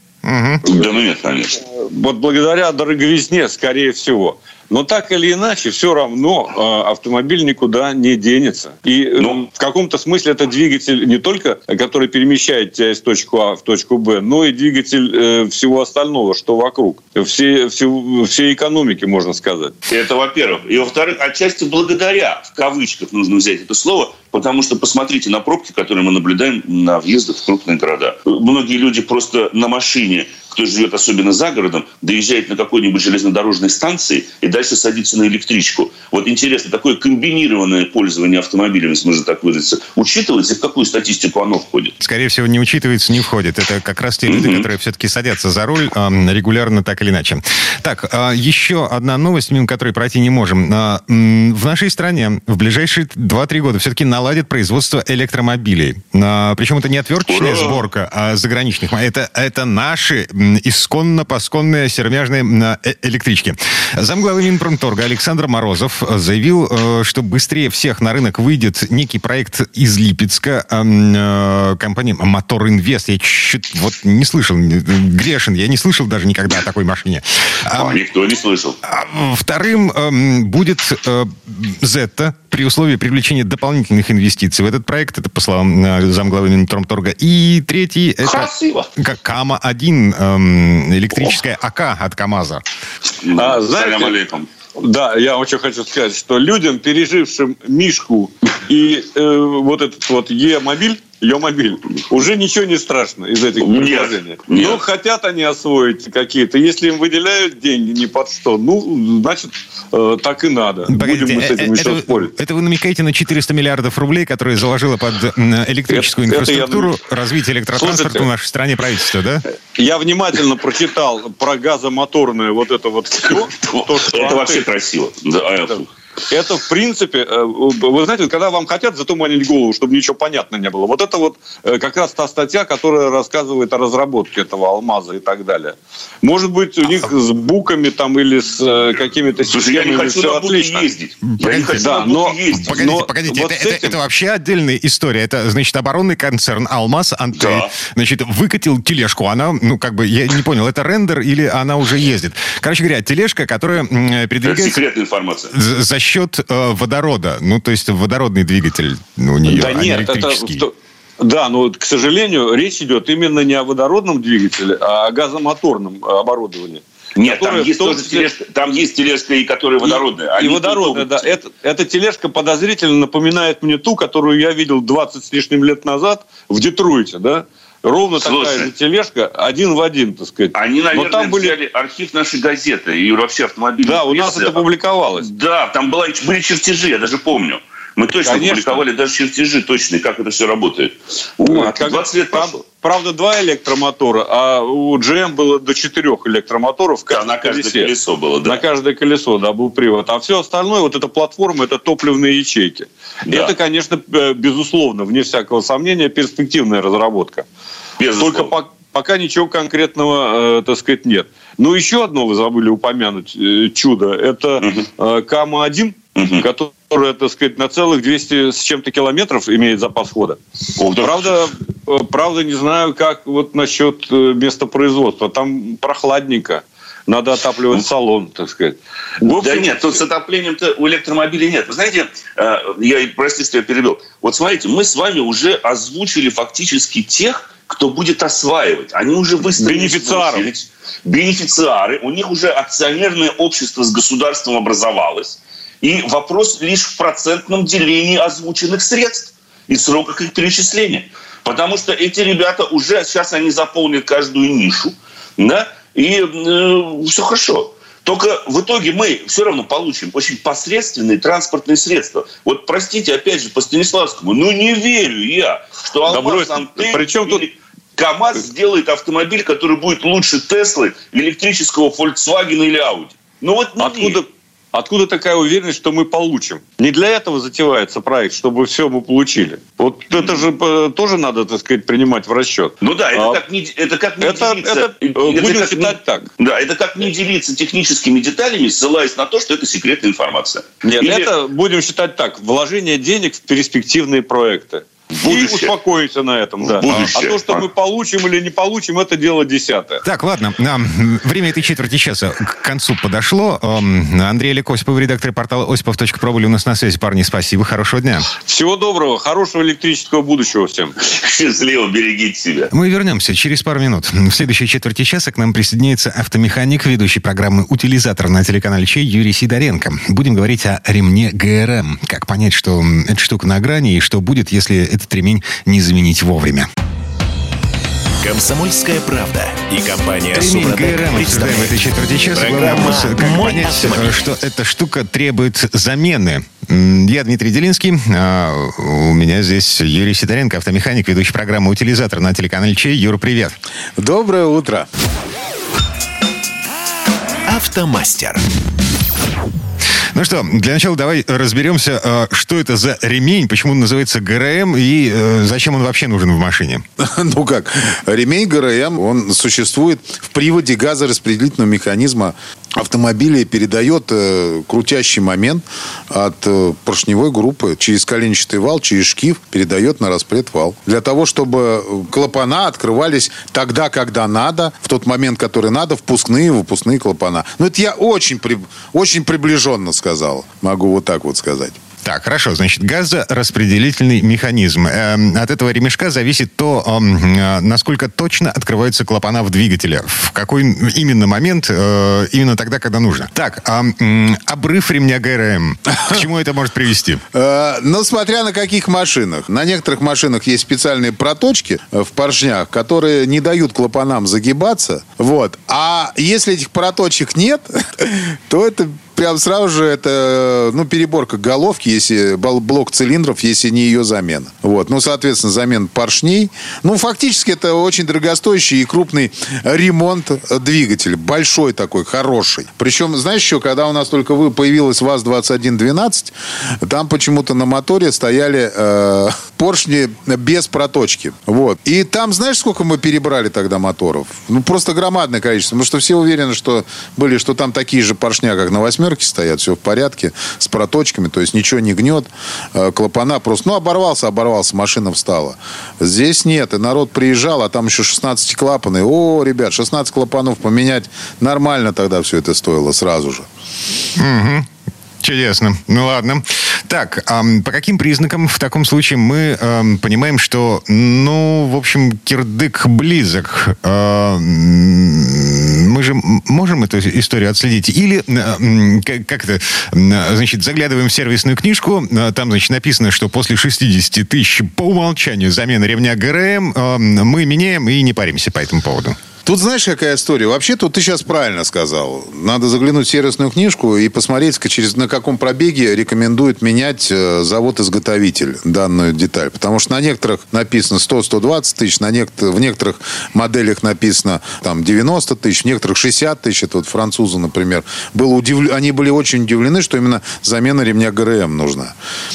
Угу. Да ну нет, конечно. Вот благодаря дороговизне, скорее всего. Но так или иначе, все равно э, автомобиль никуда не денется. И э, ну, в каком-то смысле это двигатель не только, который перемещает тебя из точки А в точку Б, но и двигатель э, всего остального, что вокруг. Все, все, всей экономики, можно сказать. Это во-первых. И во-вторых, отчасти благодаря, в кавычках нужно взять это слово, потому что посмотрите на пробки, которые мы наблюдаем на въездах в крупные города. Многие люди просто на машине кто живет особенно за городом, доезжает на какой-нибудь железнодорожной станции и дальше садится на электричку. Вот интересно, такое комбинированное пользование автомобилями, если можно так выразиться, учитывается и в какую статистику оно входит? Скорее всего, не учитывается, не входит. Это как раз те люди, mm-hmm. которые все-таки садятся за руль регулярно так или иначе. Так, э, еще одна новость, мимо которой пройти не можем. Э, в нашей стране в ближайшие 2-3 года все-таки наладят производство электромобилей. Э, причем это не отверточная Ура! сборка а заграничных. Это, это наши исконно-посконные сермяжные э, электрички. Замглавы Минпромторга Александр Морозов заявил, э, что быстрее всех на рынок выйдет некий проект из Липецка, э, компания Мотор Инвест. Я чуть вот не слышал, грешен, я не слышал даже никогда о такой машине. А, никто не слышал. А, вторым будет Зетта, при условии привлечения дополнительных инвестиций в этот проект. Это по словам э, замглавы Минпромторга. И третий это Красиво. Кама-1, эм, электрическая АК от КАМАЗа. А, знаете, да, я очень хочу сказать, что людям, пережившим Мишку и э, вот этот вот Е-мобиль, Е-мобиль, уже ничего не страшно из этих предложений. Нет, нет. Ну, хотят они освоить какие-то. Если им выделяют деньги не под что, ну, значит, э, так и надо. Погодите, Будем мы с этим э, это, еще спорить. Это вы намекаете на 400 миллиардов рублей, которые заложило под электрическую это, инфраструктуру это я... развитие электротранспорта Слушайте, в нашей стране правительство, да? Я внимательно прочитал про газомоторное вот это вот все. Это вообще красиво. Это, в принципе, э, вы знаете, когда вам хотят затуманить голову, чтобы ничего понятно не было, вот это вот э, как раз та статья, которая рассказывает о разработке этого алмаза и так далее. Может быть, у них с буками там или с э, какими-то Слушай, я не хочу все на отлично. ездить. Я не хочу да, на но, ездить. Погодите, но погодите, вот это, этим... это, это вообще отдельная история. Это, значит, оборонный концерн «Алмаз» Антей, да. значит, выкатил тележку. Она, ну, как бы, я не понял, это рендер или она уже ездит? Короче говоря, тележка, которая передвигается... Это секретная информация. За счет э, водорода. Ну, то есть водородный двигатель у нее, да а нет, не электрический. Это... Да, но, к сожалению, речь идет именно не о водородном двигателе, а о газомоторном оборудовании. Нет, там есть, тоже числе... тележка, там есть тележка, и которая водородная. И, и водородная, да. Это, эта тележка подозрительно напоминает мне ту, которую я видел 20 с лишним лет назад в Детройте, да? Ровно Слушай, такая же тележка, один в один, так сказать. Они, наверное, Но там были... взяли архив нашей газеты и вообще автомобильной Да, у нас это публиковалось. Да, там была, были чертежи, я даже помню. Мы точно Конечно. публиковали даже чертежи точные, как это все работает. Вот, как 20 лет правда, правда, два электромотора, а у GM было до четырех электромоторов. Да, на каждое колесе. колесо было, да. На каждое колесо, да, был привод. А все остальное, вот эта платформа, это топливные ячейки. Да. Это, конечно, э, безусловно, вне всякого сомнения, перспективная разработка. Безусловно. Только, по, пока ничего конкретного, э, так сказать, нет. Ну, еще одно вы забыли упомянуть э, чудо. Это э, Кама-1, угу. которая, так сказать, на целых 200 с чем-то километров имеет запас хода. О, да. Правда, э, правда, не знаю, как вот насчет э, места производства. Там прохладненько. Надо отапливать салон, так сказать. общем, да нет, тут с отоплением-то у электромобилей нет. Вы знаете, э, я, простите, что я перебил. Вот смотрите, мы с вами уже озвучили фактически тех, кто будет осваивать. Они уже выставили... Бенефициары. Бенефициары. У них уже акционерное общество с государством образовалось. И вопрос лишь в процентном делении озвученных средств и сроках их перечисления. Потому что эти ребята уже, сейчас они заполнят каждую нишу, да, и э, все хорошо. Только в итоге мы все равно получим очень посредственные транспортные средства. Вот простите, опять же, по Станиславскому, ну не верю я, что Алмаз да Антель Причем тут... КАМАЗ сделает автомобиль, который будет лучше Теслы, электрического Volkswagen или Audi. Ну вот не Откуда, верю. Откуда такая уверенность, что мы получим? Не для этого затевается проект, чтобы все мы получили. Вот это же э, тоже надо, так сказать, принимать в расчет. Ну да, это а, как не, это как не это, делиться... Это, это будем как считать не, так. Да, это как не делиться техническими деталями, ссылаясь на то, что это секретная информация. Нет, Или... это будем считать так. Вложение денег в перспективные проекты. Будущее. И успокоиться на этом, да. Будущее. А то, что мы получим или не получим, это дело десятое. Так, ладно. Время этой четверти часа к концу подошло. Андрей Олег Осипов, редактор портала осипов.про были у нас на связи. Парни, спасибо. Хорошего дня. Всего доброго. Хорошего электрического будущего всем. Счастливо. Берегите себя. Мы вернемся через пару минут. В следующей четверти часа к нам присоединится автомеханик, ведущий программы «Утилизатор» на телеканале Чей Юрий Сидоренко. Будем говорить о ремне ГРМ. Как понять, что эта штука на грани и что будет, если этот ремень не заменить вовремя. Комсомольская правда и компания ГРМ обсуждаем в этой четверти часа. Вопрос, как Мой понять, автомобиль. что эта штука требует замены. Я Дмитрий Делинский. А у меня здесь Юрий Сидоренко, автомеханик, ведущий программы «Утилизатор» на телеканале Чей. Юр, привет. Доброе утро. Автомастер. Ну что, для начала давай разберемся, э, что это за ремень, почему он называется ГРМ и э, зачем он вообще нужен в машине. Ну как, ремень ГРМ, он существует в приводе газораспределительного механизма автомобиля передает э, крутящий момент от э, поршневой группы через коленчатый вал, через шкив, передает на распред вал. Для того, чтобы клапана открывались тогда, когда надо, в тот момент, который надо, впускные и выпускные клапана. Ну, это я очень, при, очень приближенно сказал. Могу вот так вот сказать. Так, хорошо. Значит, газораспределительный механизм. Эм, от этого ремешка зависит то, э, насколько точно открываются клапана в двигателе. В какой именно момент, э, именно тогда, когда нужно. Так, обрыв ремня ГРМ. К чему это может привести? Э, ну, смотря на каких машинах. На некоторых машинах есть специальные проточки в поршнях, которые не дают клапанам загибаться. Вот. А если этих проточек нет, то это прям сразу же это, ну, переборка головки, если блок цилиндров, если не ее замена. Вот. Ну, соответственно, замена поршней. Ну, фактически это очень дорогостоящий и крупный ремонт двигателя. Большой такой, хороший. Причем, знаешь еще, когда у нас только появилась ВАЗ-2112, там почему-то на моторе стояли э, поршни без проточки. Вот. И там, знаешь, сколько мы перебрали тогда моторов? Ну, просто громадное количество. Потому что все уверены, что были, что там такие же поршня, как на восьмерке стоят, все в порядке, с проточками, то есть ничего не гнет. Э, клапана просто, ну, оборвался, оборвался, машина встала. Здесь нет. И народ приезжал, а там еще 16 клапаны. О, ребят, 16 клапанов поменять нормально тогда все это стоило сразу же. Угу. Чудесно. Ну ладно. Так, а по каким признакам в таком случае мы э, понимаем, что, ну, в общем, кирдык близок? Э, мы же можем эту историю отследить? Или, э, как это, значит, заглядываем в сервисную книжку, э, там, значит, написано, что после 60 тысяч по умолчанию замена ремня ГРМ э, мы меняем и не паримся по этому поводу. Тут знаешь, какая история? Вообще, тут ты сейчас правильно сказал. Надо заглянуть в сервисную книжку и посмотреть, через, на каком пробеге рекомендует менять э, завод-изготовитель данную деталь. Потому что на некоторых написано 100-120 тысяч, на некотор- в некоторых моделях написано там 90 тысяч, в некоторых 60 тысяч. Это вот французы, например. Было удивл... Они были очень удивлены, что именно замена ремня ГРМ нужна.